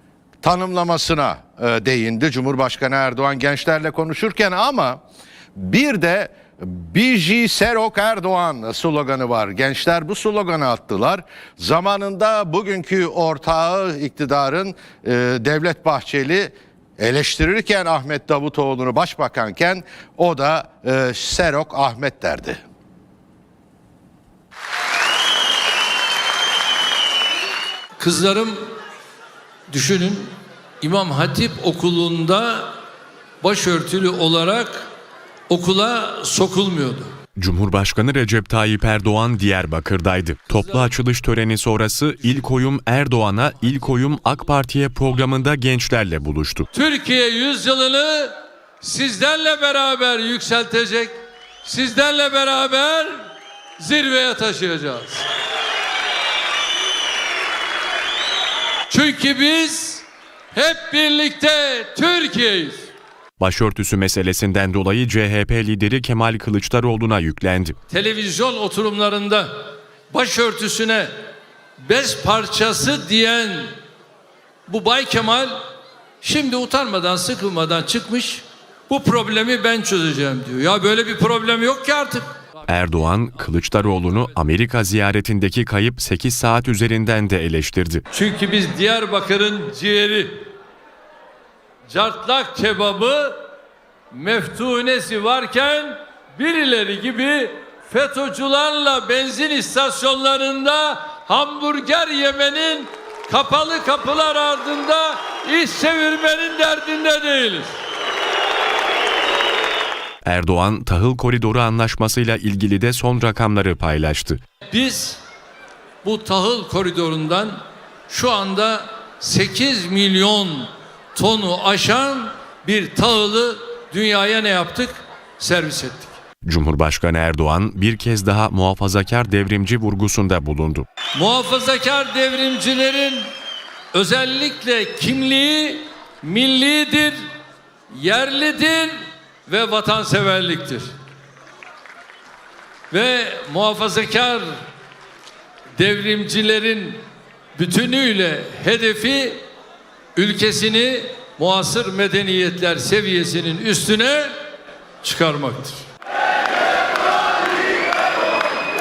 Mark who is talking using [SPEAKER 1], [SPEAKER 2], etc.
[SPEAKER 1] tanımlamasına e, değindi Cumhurbaşkanı Erdoğan gençlerle konuşurken ama bir de Biji Serok Erdoğan sloganı var. Gençler bu sloganı attılar. Zamanında bugünkü ortağı iktidarın e, Devlet Bahçeli eleştirirken Ahmet Davutoğlu'nu başbakanken o da e, Serok Ahmet derdi.
[SPEAKER 2] Kızlarım düşünün İmam Hatip okulunda başörtülü olarak okula sokulmuyordu.
[SPEAKER 3] Cumhurbaşkanı Recep Tayyip Erdoğan Diyarbakır'daydı. Toplu açılış töreni sonrası ilk oyum Erdoğan'a, ilk oyum AK Parti'ye programında gençlerle buluştu.
[SPEAKER 2] Türkiye yüzyılını sizlerle beraber yükseltecek, sizlerle beraber zirveye taşıyacağız. Çünkü biz hep birlikte Türkiye'yiz.
[SPEAKER 3] Başörtüsü meselesinden dolayı CHP lideri Kemal Kılıçdaroğlu'na yüklendi.
[SPEAKER 2] televizyon oturumlarında başörtüsüne bez parçası diyen bu Bay Kemal şimdi utanmadan sıkılmadan çıkmış bu problemi ben çözeceğim diyor. Ya böyle bir problem yok ki artık.
[SPEAKER 3] Erdoğan, Kılıçdaroğlu'nu Amerika ziyaretindeki kayıp 8 saat üzerinden de eleştirdi.
[SPEAKER 2] Çünkü biz Diyarbakır'ın ciğeri, cartlak kebabı, meftunesi varken birileri gibi FETÖ'cülerle benzin istasyonlarında hamburger yemenin kapalı kapılar ardında iş çevirmenin derdinde değiliz.
[SPEAKER 3] Erdoğan, tahıl koridoru anlaşmasıyla ilgili de son rakamları paylaştı.
[SPEAKER 2] Biz bu tahıl koridorundan şu anda 8 milyon tonu aşan bir tahılı dünyaya ne yaptık? Servis ettik.
[SPEAKER 3] Cumhurbaşkanı Erdoğan bir kez daha muhafazakar devrimci vurgusunda bulundu.
[SPEAKER 2] Muhafazakar devrimcilerin özellikle kimliği millidir, yerlidir ve vatanseverliktir. Ve muhafazakar devrimcilerin bütünüyle hedefi ülkesini muasır medeniyetler seviyesinin üstüne çıkarmaktır.